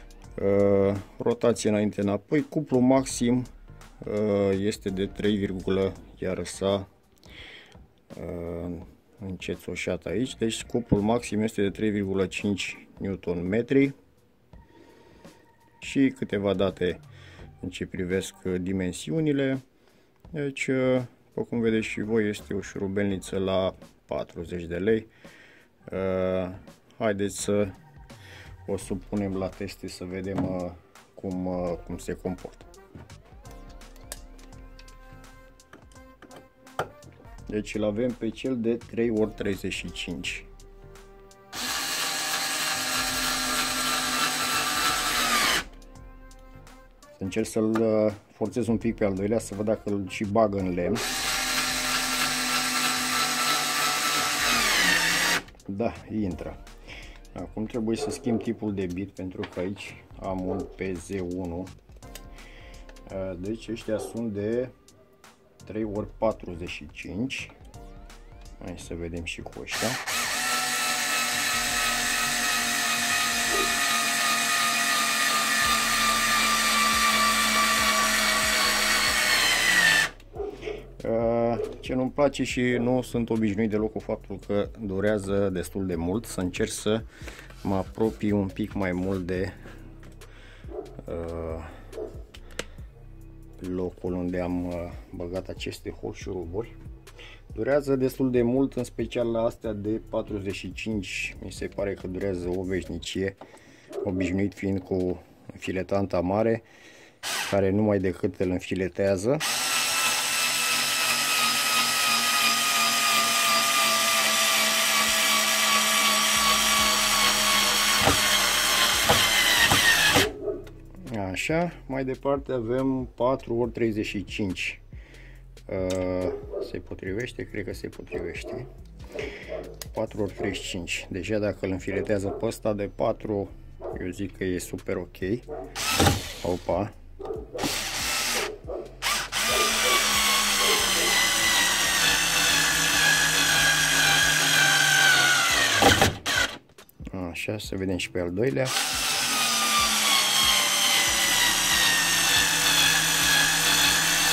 uh, rotație înainte înapoi, cuplu maxim Uh, este de 3, iar s-a uh, încețoșat aici, deci scopul maxim este de 3,5 Nm și câteva date în ce privesc dimensiunile. Deci, după cum vedeți și voi, este o șurubelniță la 40 de lei. Haideți să o supunem la teste să vedem cum, cum se comportă. Deci îl avem pe cel de 3x35. Să încerc să-l uh, forțez un pic pe al doilea, să văd dacă îl și bagă în lemn. Da, intră. Acum trebuie să schimb tipul de bit pentru că aici am un PZ1. Uh, deci ăștia sunt de 3 ori 45. Hai să vedem și cu ăștia. Uh, ce nu-mi place și nu sunt obișnuit deloc cu faptul că durează destul de mult, să încerc să mă apropii un pic mai mult de uh, locul unde am uh, băgat aceste hoșuruburi. Durează destul de mult, în special la astea de 45, mi se pare că durează o veșnicie, obișnuit fiind cu filetanta mare, care numai decât îl înfiletează. Așa, mai departe avem 4 ori 35 uh, se potrivește, cred că se potrivește. 4 ori 35 deja dacă îl înfiletează pe ăsta de 4 eu zic că e super ok. Opa. Așa, să vedem și pe al doilea